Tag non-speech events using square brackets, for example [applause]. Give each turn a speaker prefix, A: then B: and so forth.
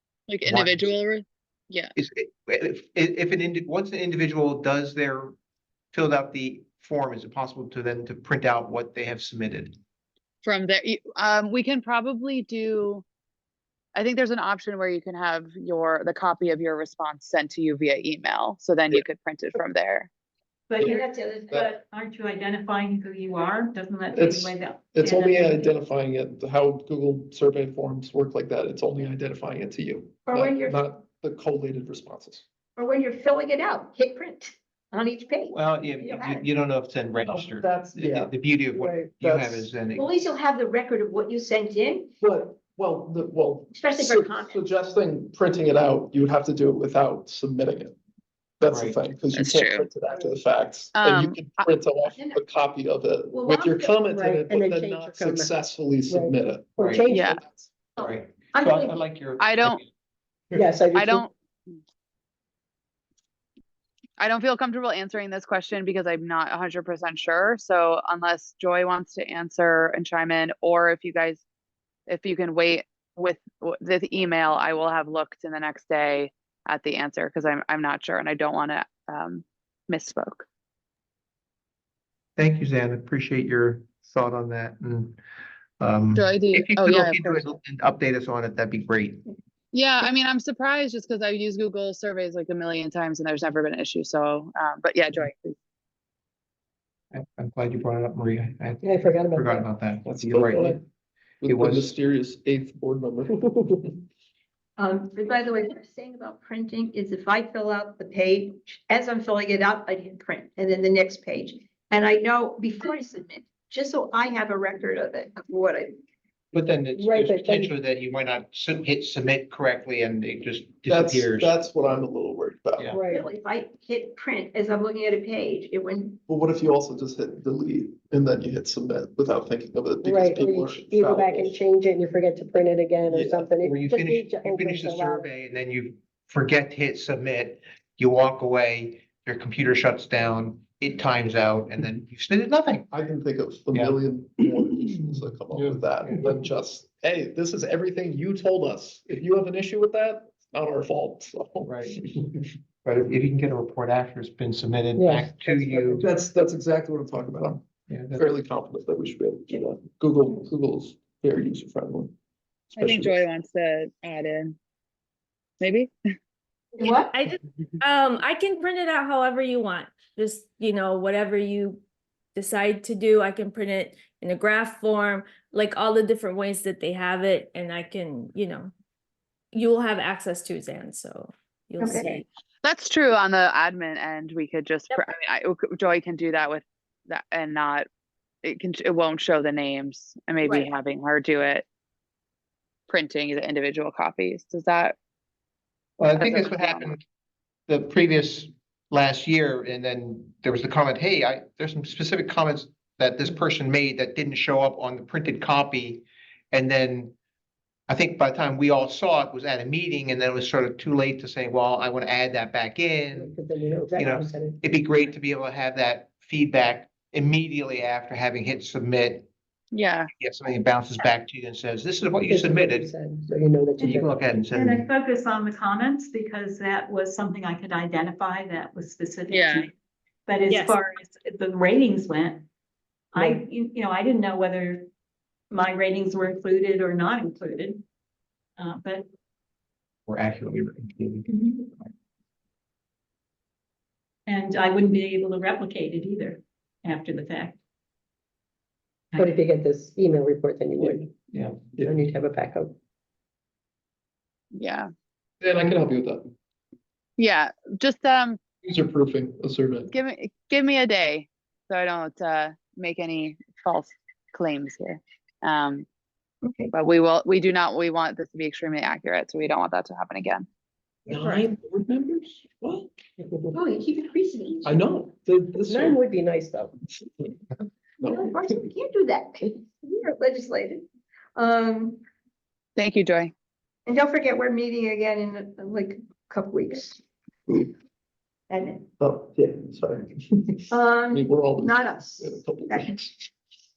A: Like
B: Why-
A: individual, re- yeah,
B: is, if, if an indi, once an individual does their, filled out the form, is it possible to them to print out what they have submitted?
A: from there, you- um, we can probably do. I think there's an option where you can have your, the copy of your response sent to you via email, so then you could print it from there.
C: But
D: Yeah,
C: you're, but aren't you identifying who you are? Doesn't that take
D: It's-
C: away that?
D: It's only
C: anonymity?
D: identifying it, how Google survey forms work like that. It's only identifying it to you,
E: Or when you're-
D: not, not the collated responses.
E: or when you're filling it out, hit print on each page. Well,
B: Well, you, you,
E: Yeah.
B: you don't know if it's then registered.
D: That's,
B: The- The, the beauty of what you have is then, it-
E: At least you'll have the record of what you sent in,
D: But, well, the, well.
E: especially for
D: su-
E: comments.
D: Suggesting printing it out, you would have to do it without submitting it. That's the
B: Right.
D: thing, because you
A: That's
D: can't
A: true.
D: print it after the fact. And you
A: Um,
D: can
A: I-
D: print off a copy of it
E: Well,
D: with your
E: I'm-
D: comment in
F: Right,
D: it,
F: and
D: but
F: then
D: then
F: change
D: not
F: the comment.
D: successfully submit it.
F: Or
B: Right.
F: change
A: Yeah.
F: it.
B: right.
E: I'm
B: So I I
E: thinking-
B: like your.
A: I don't-
F: Yes, I do.
A: I
F: too.
A: don't. I don't feel comfortable answering this question because I'm not hundred percent sure, so unless Joy wants to answer and chime in, or if you guys. If you can wait with w- this email, I will have looked in the next day at the answer, cause I'm, I'm not sure and I don't wanna, um, misspoke.
B: Thank you, Zan. Appreciate your thought on that and, um,
A: Joy, do you-
B: if you
A: oh,
B: could
A: yeah,
B: look
A: of
B: into it and update us on it, that'd be great.
A: Yeah, I mean, I'm surprised just cause I've used Google surveys like a million times and there's never been an issue, so, um, but yeah, Joy. please.
B: I- I'm glad you brought it up, Maria. I
F: Yeah, I forgot about
B: forgot
F: that.
B: about that.
D: That's
B: You're
D: the
B: right.
D: one With
B: It
D: the
B: was-
D: mysterious eighth board member. [laughs]
E: Um, but by the way, what I'm saying about printing is if I fill out the page, as I'm filling it out, I didn't print, and then the next page. And I know before I submit, just so I have a record of it, of what I,
B: But then it's-
F: Right,
B: there's
F: but then-
B: potential that you might not sub- hit submit correctly and it just [laughs]
D: That's,
B: disappears.
D: that's what I'm a little worried about.
B: Yeah.
F: Right.
E: really, if I hit print as I'm looking at a page, it wouldn't.
D: Well, what if you also just hit delete and then you hit submit without thinking of it? because
F: Right, or
D: people
F: you,
D: are
F: ch- you go back
D: fallible.
F: and change it and you forget to print it again or
D: Yeah,
F: something.
B: Or you
F: Just
B: finish,
F: need to
B: you
F: open
B: finish the
F: to allow-
B: survey and then you forget to hit submit, you walk away, your computer shuts down, it times out, and then you submitted nothing.
D: I can think of a
B: Yeah.
D: million more issues that come up with that than just, hey, this is everything you told us. If you have an issue with that, it's not our fault. So [laughs]
B: Right. But if you can get a report after it's been submitted
F: Yes,
B: back to you.
D: That's, that's exactly what I'm talking about.
B: yeah,
D: I'm
B: that-
D: fairly confident that we should be able to do that. Google, Google's very user friendly.
A: I think Joy wants to add in. Maybe?
E: What?
G: I just, um, I can print it out however you want, just, you know, whatever you decide to do, I can print it in a graph form, like all the different ways that they have it, and I can, you know, you will have access to Zan, so you'll
E: Okay.
G: see.
A: That's true on the admin end, we could just,
G: Yep.
A: pr- I mean, I, Joy can do that with that and not, it can, it won't show the names and maybe
E: Right.
A: having her do it. Printing the individual copies, does that,
B: Well, I
A: That's
B: think
A: a
B: that's what
A: problem.
B: happened the previous last year, and then there was the comment, hey, I, there's some specific comments that this person made that didn't show up on the printed copy. And then I think by the time we all saw it was at a meeting, and then it was sort of too late to say, well, I want to add that back in.
F: Because then you know exactly
B: know,
F: what you said.
B: It'd be great to be able to have that feedback immediately after having hit submit.
A: yeah,
B: Get something that bounces back to you and says, this is what you
F: This is what
B: submitted,
F: said, So you know that
B: and you
F: you.
B: can
F: did.
B: look at it and
C: and I
B: send.
C: focus on the comments because that was something I could identify that was specific. to
A: Yeah.
C: me. But as
G: Yes.
C: far as the ratings went, I,
F: Right.
C: you you know, I didn't know whether my ratings were included or not included. Uh, but
B: Or accurately. written.
C: And I wouldn't be able to replicate it either after the fact.
F: But if you get this email report, then you would.
B: Yeah,
D: yeah.
F: You need to have a backup.
A: yeah,
D: And I can help you with that.
A: yeah, just, um,
D: User proofing a survey.
A: give me, give me a day. So I don't, uh, make any false claims here. Um,
E: Okay.
A: but we will, we do not, we want this to be extremely accurate, so we don't want that to happen again.
D: Nine board members? What?
E: Oh, you keep increasing each.
D: I know. the- this
F: Nine
D: year-
F: would be nice, though.
D: No.
E: No, Marcy, we can't do that. [laughs] You're Oh. legislated. Um,
A: Thank you, Joy.
E: and don't forget, we're meeting again in uh, like a couple weeks. And,
D: Oh, yeah, sorry. I mean,
E: um,
D: we're all.
E: not us. [laughs]
D: in a couple of
E: Okay.
D: weeks.